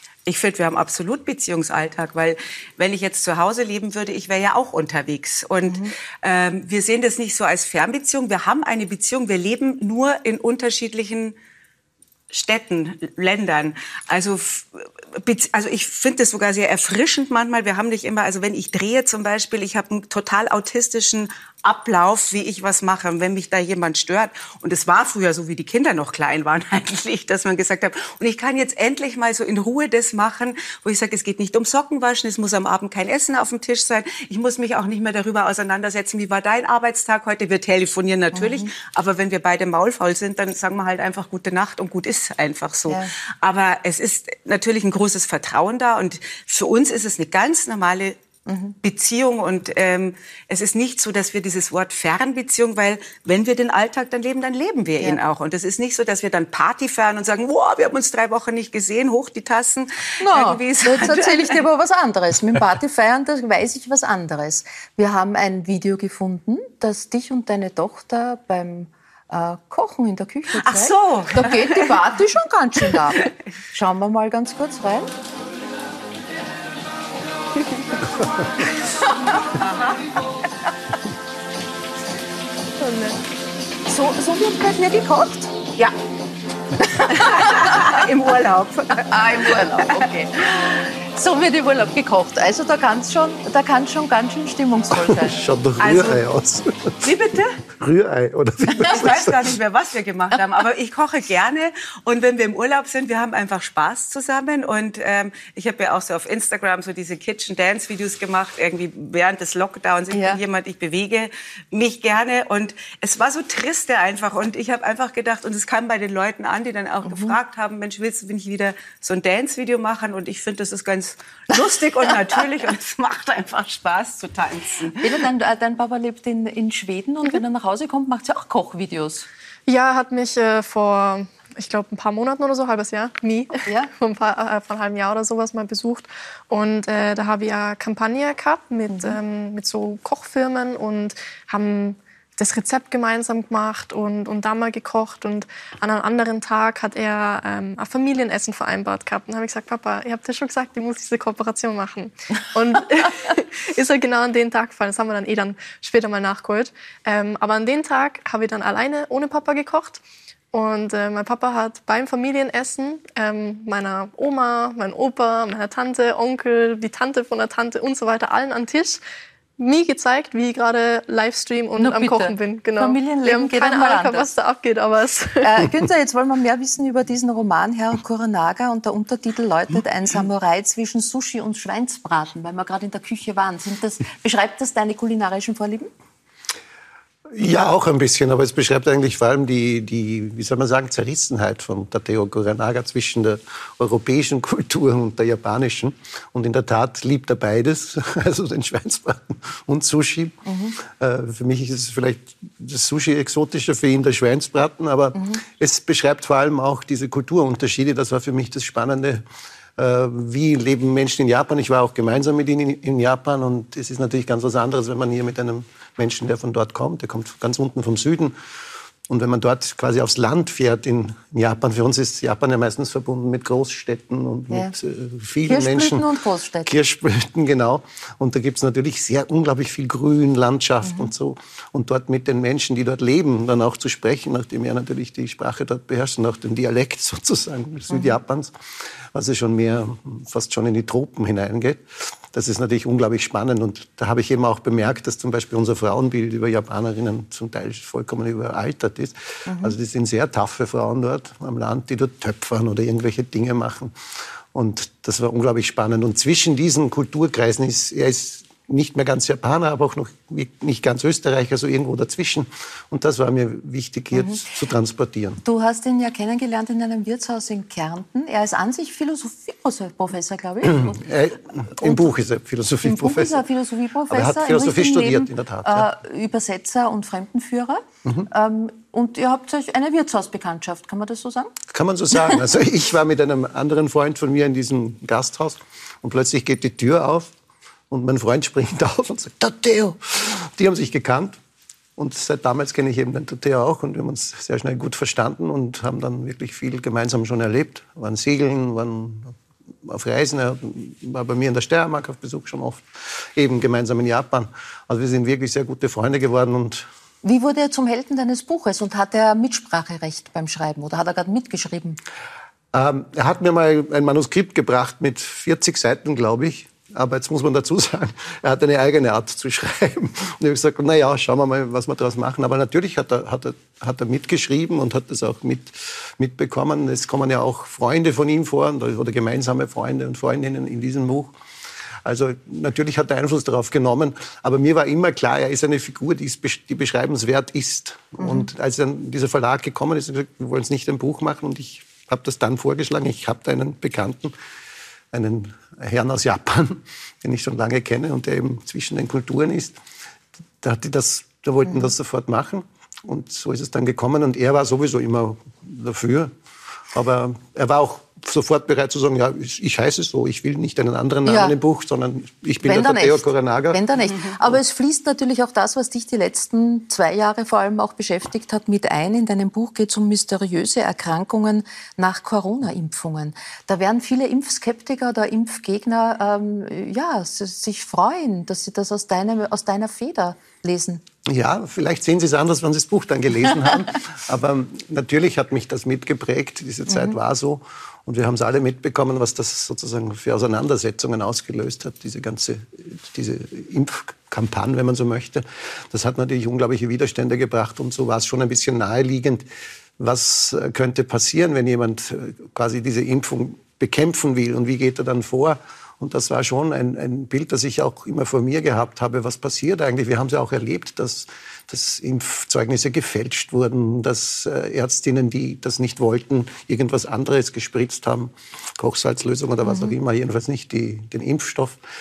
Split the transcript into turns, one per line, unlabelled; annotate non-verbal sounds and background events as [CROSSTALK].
Ich finde, wir haben absolut Beziehungsalltag, weil wenn ich jetzt zu Hause leben würde, ich wäre ja auch unterwegs. Und ähm, wir sehen das nicht so als Fernbeziehung. Wir haben eine Beziehung. Wir leben nur in unterschiedlichen Städten, Ländern. Also, also ich finde das sogar sehr erfrischend manchmal. Wir haben nicht immer, also wenn ich drehe zum Beispiel, ich habe einen total autistischen Ablauf, wie ich was mache. Und wenn mich da jemand stört, und es war früher so, wie die Kinder noch klein waren [LAUGHS] eigentlich, dass man gesagt hat, und ich kann jetzt endlich mal so in Ruhe das machen, wo ich sage, es geht nicht um Sockenwaschen, es muss am Abend kein Essen auf dem Tisch sein, ich muss mich auch nicht mehr darüber auseinandersetzen, wie war dein Arbeitstag heute. Wir telefonieren natürlich, aber wenn wir beide maulfaul sind, dann sagen wir halt einfach gute Nacht und gut ist einfach so.
Ja.
Aber es ist natürlich ein großes Vertrauen da und für uns ist es eine ganz normale Beziehung und ähm, es ist nicht so, dass wir dieses Wort Fernbeziehung, weil wenn wir den Alltag dann leben, dann leben wir ihn auch. Und es ist nicht so, dass wir dann Party feiern und sagen, wow, wir haben uns drei Wochen nicht gesehen, hoch die Tassen.
No,
so.
jetzt [LAUGHS] erzähle ich dir aber was anderes. Mit dem [LAUGHS] Partyfeiern, da weiß ich was anderes. Wir haben ein Video gefunden, das dich und deine Tochter beim äh, Kochen in der Küche zeigt.
Ach so.
Da geht die Party [LAUGHS] schon ganz schön ab. Schauen wir mal ganz kurz rein. So, so wird bei dir gekocht?
Ja. [LAUGHS] Im Urlaub.
Ah, im Urlaub, okay. So wird im Urlaub gekocht. Also da kann es schon, da kann's schon ganz schön stimmungsvoll sein. [LAUGHS]
schaut doch
Also-
Rührei aus.
Wie bitte?
Rührei, oder wie?
Ich weiß gar nicht mehr, was wir gemacht haben, aber ich koche gerne. Und wenn wir im Urlaub sind, wir haben einfach Spaß zusammen. Und ähm, ich habe ja auch so auf Instagram so diese Kitchen Dance Videos gemacht, irgendwie während des Lockdowns. Ich
Ja.
bin jemand, ich bewege mich gerne. Und es war so triste einfach. Und ich habe einfach gedacht, und es kam bei den Leuten an, die dann auch gefragt haben, Mensch, willst du nicht wieder so ein Dance-Video machen? Und ich finde, das ist ganz lustig und natürlich und es macht einfach Spaß zu tanzen.
Peter, dein, äh, dein Papa lebt in, in Schweden und wenn er nach Hause kommt, macht er auch Kochvideos.
Ja, hat mich äh, vor, ich glaube, ein paar Monaten oder so, halbes Jahr, nie,
Ja. [LAUGHS]
vor, ein paar, äh, vor einem halben Jahr oder sowas mal besucht. Und äh, da habe ich eine Kampagne gehabt mit, ähm, mit so Kochfirmen und haben das Rezept gemeinsam gemacht und, und da mal gekocht. Und an einem anderen Tag hat er ähm, ein Familienessen vereinbart gehabt. Und dann habe ich gesagt, Papa, ihr habt ja schon gesagt, ich muss diese Kooperation machen. Und [LAUGHS] [LAUGHS] ist er genau an den Tag gefallen. Das haben wir dann eh dann später mal nachgeholt. Ähm, aber an den Tag habe ich dann alleine ohne Papa gekocht. Und äh, mein Papa hat beim Familienessen ähm, meiner Oma, mein Opa, meiner Tante, Onkel, die Tante von der Tante und so weiter allen an Tisch mir gezeigt, wie ich gerade Livestream und
Na
am
bitte.
Kochen bin. Genau.
Familienleben
Wir haben
geht
keine Ahnung,
anders.
was da abgeht, aber es
Äh, Günther, jetzt wollen wir mehr wissen über diesen Roman Herr Kuranaga und der Untertitel lautet Ein Samurai zwischen Sushi und Schweinsbraten, weil wir gerade in der Küche waren. Sind das, beschreibt das deine kulinarischen Vorlieben?
Ja, auch ein bisschen, aber es beschreibt eigentlich vor allem die, die wie soll man sagen, Zerrissenheit von Tateo Kuranaga zwischen der europäischen Kultur und der japanischen. Und in der Tat liebt er beides, [LAUGHS] also den Schweinsbraten und Sushi. Äh, für mich ist es vielleicht das Sushi exotischer, für ihn der Schweinsbraten, aber es beschreibt vor allem auch diese Kulturunterschiede. Das war für mich das Spannende. Äh, wie leben Menschen in Japan? Ich war auch gemeinsam mit ihnen in, in Japan und es ist natürlich ganz was anderes, wenn man hier mit einem Menschen, der von dort kommt, der kommt ganz unten vom Süden. Und wenn man dort quasi aufs Land fährt in Japan, für uns ist Japan ja meistens verbunden mit Großstädten und
Ja.
mit äh, vielen
Kirschblüten
Menschen.
und Großstädten.
Kirschblüten, genau. Und da gibt's natürlich sehr unglaublich viel Grün, Landschaft und so. Und dort mit den Menschen, die dort leben, dann auch zu sprechen, nachdem er natürlich die Sprache dort beherrscht und auch den Dialekt [LAUGHS] sozusagen Südjapans, was ja schon mehr, fast schon in die Tropen hineingeht. Das ist natürlich unglaublich spannend. Und da habe ich eben auch bemerkt, dass zum Beispiel unser Frauenbild über Japanerinnen zum Teil vollkommen überaltert ist. Also das sind sehr taffe Frauen dort am Land, die dort töpfern oder irgendwelche Dinge machen. Und das war unglaublich spannend. Und zwischen diesen Kulturkreisen ist, er ist nicht mehr ganz Japaner, aber auch noch nicht ganz Österreicher, so irgendwo dazwischen. Und das war mir wichtig, hier mhm. zu transportieren.
Du hast ihn ja kennengelernt in einem Wirtshaus in Kärnten. Er ist an sich Philosophieprofessor, glaube ich. [CLEARS THROAT]
äh, Im Buch ist er Philosophieprofessor. Im Buch ist er
Philosophieprofessor.
er hat Philosophie studiert, in der Tat. Ja.
Äh, Übersetzer und Fremdenführer. Mhm. Ähm, und ihr habt euch eine Wirtshausbekanntschaft, kann man das so sagen?
Kann man so sagen. Also [LAUGHS] ich war mit einem anderen Freund von mir in diesem Gasthaus und plötzlich geht die Tür auf und mein Freund springt [LAUGHS] auf und sagt, Tatteo. Die haben sich gekannt. Und seit damals kenne ich eben den Tatteo auch und wir haben uns sehr schnell gut verstanden und haben dann wirklich viel gemeinsam schon erlebt. Wir waren segeln, waren auf Reisen, er war bei mir in der Steiermark auf Besuch schon oft, eben gemeinsam in Japan. Also wir sind wirklich sehr gute Freunde geworden und
wie wurde er zum Helden deines Buches und hat er Mitspracherecht beim Schreiben oder hat er gerade mitgeschrieben?
Ähm, er hat mir mal ein Manuskript gebracht mit 40 Seiten, glaube ich. Aber jetzt muss man dazu sagen, er hat eine eigene Art zu schreiben. Und ich habe gesagt, na ja, schauen wir mal, was wir daraus machen. Aber natürlich hat er, hat er, hat er mitgeschrieben und hat das auch mit, mitbekommen. Es kommen ja auch Freunde von ihm vor oder gemeinsame Freunde und Freundinnen in diesem Buch. Also natürlich hat er Einfluss darauf genommen. Aber mir war immer klar, er ist eine Figur, die, ist, die beschreibenswert ist. Mhm. Und als dann dieser Verlag gekommen ist, gesagt, wir wollen es nicht ein Buch machen. Und ich habe das dann vorgeschlagen. Ich habe da einen Bekannten, einen Herrn aus Japan, [LAUGHS] den ich schon lange kenne und der eben zwischen den Kulturen ist. Da, hat die das, da wollten mhm. das sofort machen. Und so ist es dann gekommen. Und er war sowieso immer dafür. Aber er war auch sofort bereit zu sagen, ja, ich heiße so, ich will nicht einen anderen Namen ja. im Buch, sondern ich bin Wenn der Tadeo Koranaga.
Wenn dann nicht. Aber es fließt natürlich auch das, was dich die letzten zwei Jahre vor allem auch beschäftigt hat, mit ein. In deinem Buch geht es um mysteriöse Erkrankungen nach Corona-Impfungen. Da werden viele Impfskeptiker oder Impfgegner ähm, ja, sich freuen, dass sie das aus, deinem, aus deiner Feder lesen.
Ja, vielleicht sehen Sie es anders, wenn Sie das Buch dann gelesen haben. [LAUGHS] Aber natürlich hat mich das mitgeprägt. Diese Zeit mhm. war so. Und wir haben es alle mitbekommen, was das sozusagen für Auseinandersetzungen ausgelöst hat, diese ganze diese Impfkampagne, wenn man so möchte. Das hat natürlich unglaubliche Widerstände gebracht und so war es schon ein bisschen naheliegend, was äh, könnte passieren, wenn jemand äh, quasi diese Impfung bekämpfen will und wie geht er dann vor? Und das war schon ein, ein Bild, das ich auch immer vor mir gehabt habe. Was passiert eigentlich? Wir haben es ja auch erlebt, dass, dass Impfzeugnisse gefälscht wurden, dass äh, Ärztinnen, die das nicht wollten, irgendwas anderes gespritzt haben, Kochsalzlösung oder was mhm. auch immer, jedenfalls nicht die, den Impfstoff.